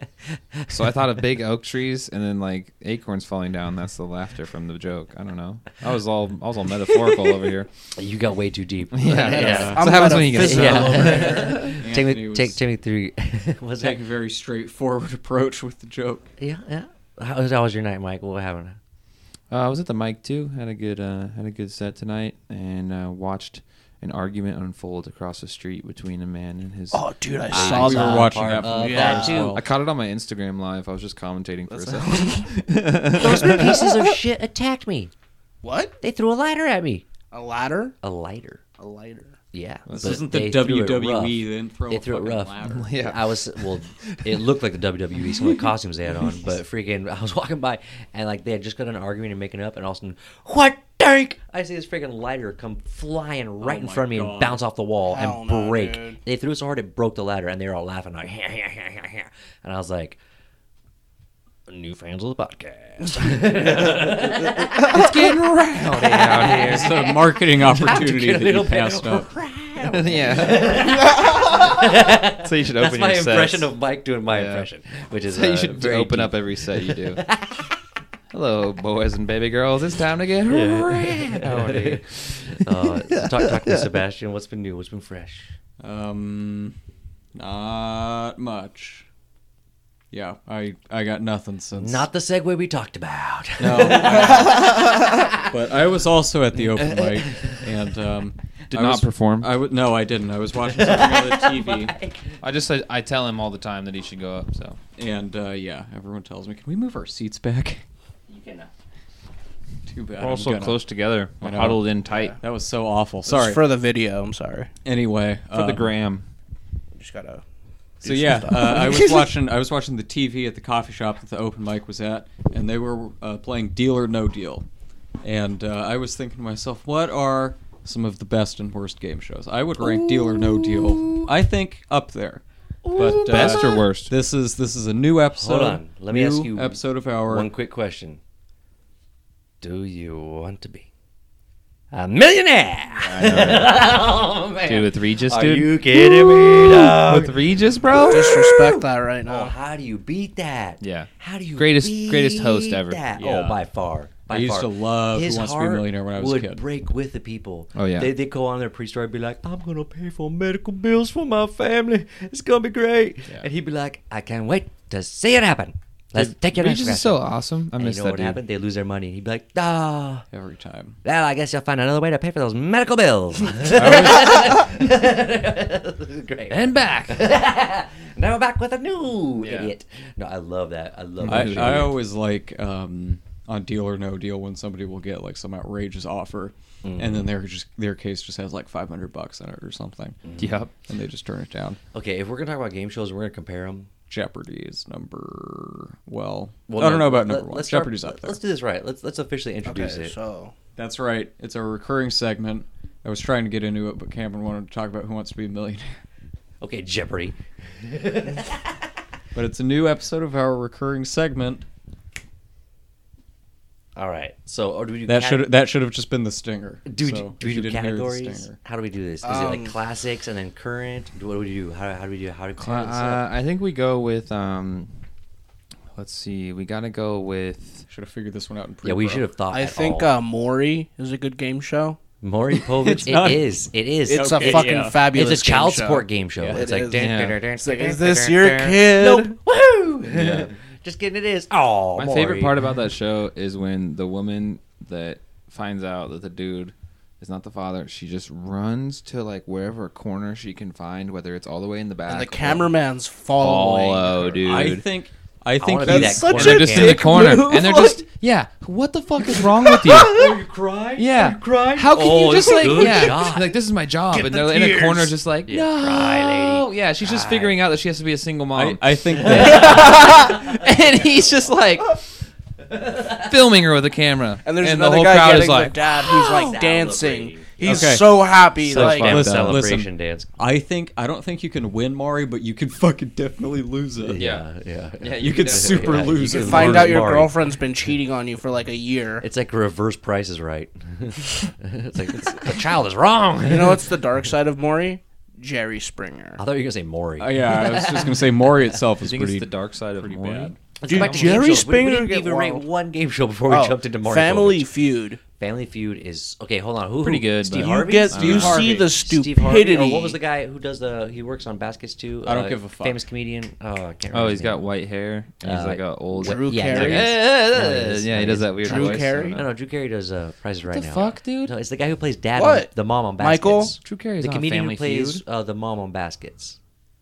So I thought of big oak trees and then like acorns falling down. That's the laughter from the joke. I don't know. I was all I was all metaphorical over here. you got way too deep. Yeah. So I'm what happens when you get metaphysical drunk? over here. Take Anthony me, was take, take me through. What's that? taking a very straightforward approach with the joke. Yeah, yeah. How was, how was your night, Mike? What happened? Uh, I was at the mic too. Had a good uh, had a good set tonight, and uh, watched an argument unfold across the street between a man and his. Oh, dude, I I saw we that. were watching part that from of the that car as too. well. I caught it on my Instagram live. I was just commentating for a second. Those pieces of shit attacked me. What? They threw a lighter at me. A ladder? A lighter. A lighter. Yeah. This but isn't the they threw it rough. WWE. They didn't throw They a threw it fucking rough. ladder. Yeah. I was well. It looked like the WWE. Some of the costumes they had on, but freaking, I was walking by and like they had just got in an argument and making up, and all of a sudden, what dank? I see this freaking lighter come flying right in Oh my front of me God. and bounce off the wall Hell and no, break. dude. They threw it so hard it broke the ladder, and they were all laughing like, "Heh, heh, heh, heh, heh." and I was like, new fans of the podcast. it's getting rowdy out here. It's a marketing opportunity that you passed up. yeah. so you should open That's your my sets. impression of Mike doing my Yeah. impression, which is So you uh, should very open deep. up every set you do. Hello, boys and baby girls. It's time to get rowdy. uh, talk, talk to Sebastian. What's been new? What's been fresh? Um, not much. Yeah, I I got nothing since. Not the segue we talked about. No. I- but I was also at the open mic and um, Did I not was- perform. I w- no, I didn't. I was watching something on the TV, I just I, I tell him all the time that he should go up. So and uh, yeah, everyone tells me, "Can we move our seats back?" You cannot. Too bad. we're all I'm so gonna- close together, I we're know. huddled in tight That was so awful. Sorry. Sorry. It's for the video. I'm sorry. anyway, for the um, gram. Just gotta. So yeah, uh, I was watching. I was watching the TV at the coffee shop that the open mic was at, and they were uh, playing Deal or No Deal, and uh, I was thinking to myself, what are some of the best and worst game shows? I would rank Deal or No Deal. I think up there. But uh, Best or worst? This is this is a new episode. Hold on. Let me new ask you episode of our One quick question. Do you want to be A millionaire. oh, man. Dude, with Regis, Are dude. you kidding me, dog? with Regis, bro? Disrespect that right now. Oh, how do you beat that? Yeah. How do you Greatest- beat greatest host ever. that? Yeah. Oh, by far. By I used far. to love Who His Wants to Be a heart Millionaire when I was a would kid. break with the people. Oh, yeah. They they go on their pre-story and be like, "I'm gonna pay for medical bills for my family. It's gonna be great." Yeah. And he'd be like, "I can't wait to see it happen. Let's take it." Regis is so awesome. I And miss you know that what dude. happened? They lose their money. He'd be like, "Ah." every time. Well, I guess you'll find another way to pay for those medical bills. Great. And back. now we're back with a new Yeah. idiot. No, I love that. I love I, that. shit. I always like um, on Deal or No Deal when somebody will get like some outrageous offer, and Mm-hmm. then their just their case just has like five hundred bucks in it or something, Mm-hmm. yep. and they just turn it down. Okay, if we're gonna talk about game shows, we're gonna compare them. Jeopardy is number well, I don't know about number one. Jeopardy's up there. Let's do this right. Let's let's officially introduce Okay, it. so That's right. It's a recurring segment. I was trying to get into it, but Cameron wanted to talk about Who Wants to Be a Millionaire. Okay, Jeopardy. But it's a new episode of our recurring segment. All right. So, or do we do That cat- should that should have just been the stinger. do, we- So, do if we you do didn't hear the categories? stinger. How do we do this? Is it Um, like classics and then current? Do- What do we do? How, how do we do? How do we set this up? Uh, I think we go with. um Let's see. We gotta go with. Should have figured this one out in pre. Yeah, we should have thought. I at think all. uh, Maury is a good game show. Maury Povich. It's it not- is. It is. It's Okay, a fucking yeah. fabulous. It's a child game show. support game show. Yeah, it's it like, is. dun, Yeah. dun, dun, dun, It's like, dun, is this dun, your dun. kid? Nope. Woohoo! Yeah. Just kidding. It is. Oh, My favorite part about that show is when the woman that finds out that the dude is not the father, she just runs to like wherever corner she can find, whether it's all the way in the back. And or the cameraman's following. Follow, her. dude. I think I think wanna be that's that and such they're a just in the dick corner, and they're just yeah. What the fuck is wrong with you? you cry? Yeah. cry? How can Oh, you just it's like good yeah? shot. Like this is my job, Get and the they're in a tears. corner just like Yeah, no. cry, lady, Yeah, she's just cry. figuring out that she has to be a single I, mom, I think that and he's just like filming her with a camera, And there's the another whole guy crowd getting is like the dad who's like Celebrating. dancing. He's Okay. so happy. So like damn Listen, celebration listen. dance. I think I don't think you can win Maury, but you can fucking definitely lose it. Yeah, Uh, yeah. Yeah, You could super yeah, you lose could it. find Maury. out your Maury. girlfriend's been cheating on you for like a year. It's like reverse Price is Right. it's like it's, the child is wrong. You know what's the dark side of Maury? Jerry Springer. I thought you were gonna say Maury. Uh, yeah, I was just gonna say Maury itself is think pretty it's the dark side of pretty morning. bad. Let's Did go back to game Jerry shows. We- Springer We, didn't get even rate wild? one game show before we Oh, jumped into Maury. Family Povich. Feud. Family Feud is okay. Hold on, who? Pretty who- good, Steve but- You Harvey. get- Uh, you Steve see the Steve Harvey. Or stupidity. what was the guy who does the? He works on Baskets too. I don't Uh, give a fuck. Famous comedian. Oh, I can't remember Oh, his he's name. got white hair. And he's Uh, like a old. Drew yeah, He's like, Carey. "Eh, eh, eh," There he is. yeah, he There does he that weird. is. Drew voice. Carey? No, no, Drew Carey does uh, Price is Right the Now. fuck, dude? No, it's the guy who plays Dad. What? on- the mom on Baskets. Michael? Drew Carey's The on comedian Family who plays Feud. uh, the mom on Baskets,